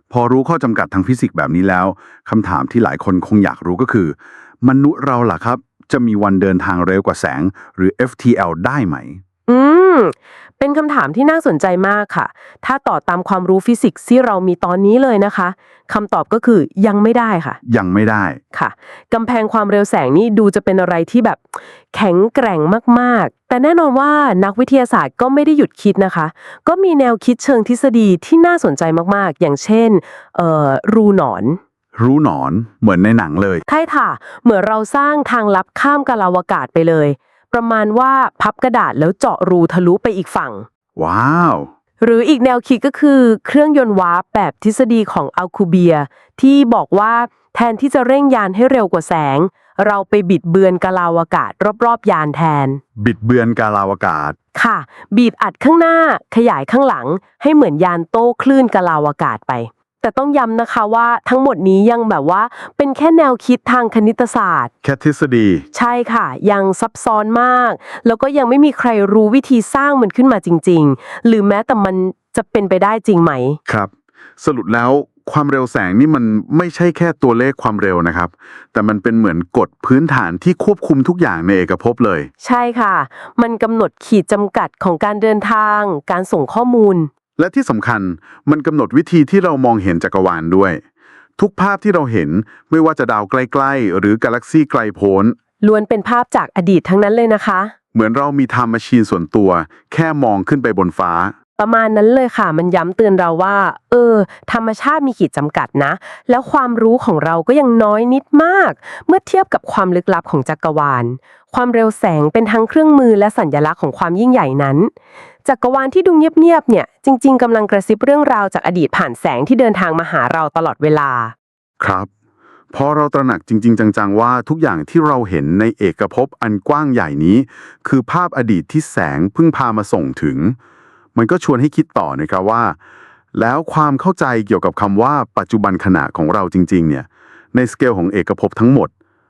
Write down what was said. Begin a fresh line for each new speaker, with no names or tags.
พอรู้ข้อจำกัดทางฟิสิกส์แบบนี้แล้วคำถามที่หลายคนคงอยากรู้ก็คือ มนุษย์เราล่ะครับ จะมีวันเดินทางเร็วกว่าแสง หรือ FTL ได้ไหม
อืม เป็นคำถามที่น่าสนใจมากค่ะ ถ้าต่อตามความรู้ฟิสิกส์ที่เรามีตอนนี้เลยนะคะคำตอบก็คือยังไม่ได้ค่ะ
ยังไม่ได้
ค่ะกำแพงความเร็วแสงนี่ดูจะเป็นอะไรที่แบบแข็งแกร่งมากๆ แต่แน่นอนว่านักวิทยาศาสตร์ก็ไม่ได้หยุดคิดนะคะ ก็มีแนวคิดเชิงทฤษฎีที่น่าสนใจมากๆ อย่างเช่นเอ่อรูหนอน
รู้หนอนเหมือนในหนังเลย
ใช่ค่ะ เหมือนเราสร้างทางลับข้ามกาลาวากาศไปเลย ประมาณว่าพับกระดาษแล้วเจาะรูทะลุไปอีกฝั่ง
ว้าว
หรืออีกแนวคิดก็คือเครื่องยนต์วาร์ปแบบทฤษฎีของอัลคูเบีย ที่บอกว่าแทนที่จะเร่งยานให้เร็วกว่าแสง เราไปบิดเบือนกาลาวากาศรอบๆ ยานแทน
บิดเบือนกาลาวากาศ
ค่ะ บีบอัดข้างหน้าขยายข้างหลัง ให้เหมือนยานโต้คลื่นกาลาวากาศไป แต่ต้องย้ำนะคะว่าทั้งหมดนี้ยังแบบว่าเป็นแค่แนวคิดทางคณิตศาสตร์
แค่ทฤษฎี
ใช่ค่ะ ยังซับซ้อนมาก แล้วก็ยังไม่มีใครรู้วิธีสร้างมันขึ้นมาจริง ๆ หรือแม้แต่มันจะเป็นไปได้จริงไหม
ครับ สรุปแล้วความเร็วแสงนี่มันไม่ใช่แค่ตัวเลขความเร็วนะครับ แต่มันเป็นเหมือนกฎพื้นฐานที่ควบคุมทุกอย่างในเอกภพเลย
ใช่ค่ะ มันกำหนดขีดจำกัดของการเดินทาง การส่งข้อมูล
และที่สำคัญมันกำหนดวิธีที่เรามองเห็นจักรวาลด้วย ทุกภาพที่เราเห็นไม่ว่าจะดาวใกล้ๆ หรือกาแล็กซี่ไกลโพ้น
ล้วนเป็นภาพจากอดีตทั้งนั้นเลยนะคะ
เหมือนเรามีไทม์แมชชีนส่วนตัว แค่มองขึ้นไปบนฟ้า
ประมาณนั้นเลยค่ะ มันย้ำเตือนเราว่า เออ ธรรมชาติมีขีดจำกัดนะ แล้วความรู้ของเราก็ยังน้อยนิดมาก เมื่อเทียบกับความลึกลับของจักรวาล ความเร็วแสงเป็นทั้งเครื่องมือและสัญลักษณ์ของความยิ่งใหญ่นั้น จักรวาลที่ดูเงียบๆเนี่ย จริง ๆกำลังกระซิบเรื่องราวจากอดีตผ่านแสงที่เดินทางมาหาเราตลอดเวลา
ครับพอเราตระหนักจริง ๆ จัง ๆ ว่าทุกอย่างที่เราเห็นในเอกภพอันกว้างใหญ่นี้ คือภาพอดีตที่แสงเพิ่งพามาส่งถึง มันก็ชวนให้คิดต่อนะครับว่า แล้วความเข้าใจเกี่ยวกับคำว่าปัจจุบันขณะของเราจริง ๆ เนี่ยในสเกลของเอกภพทั้งหมด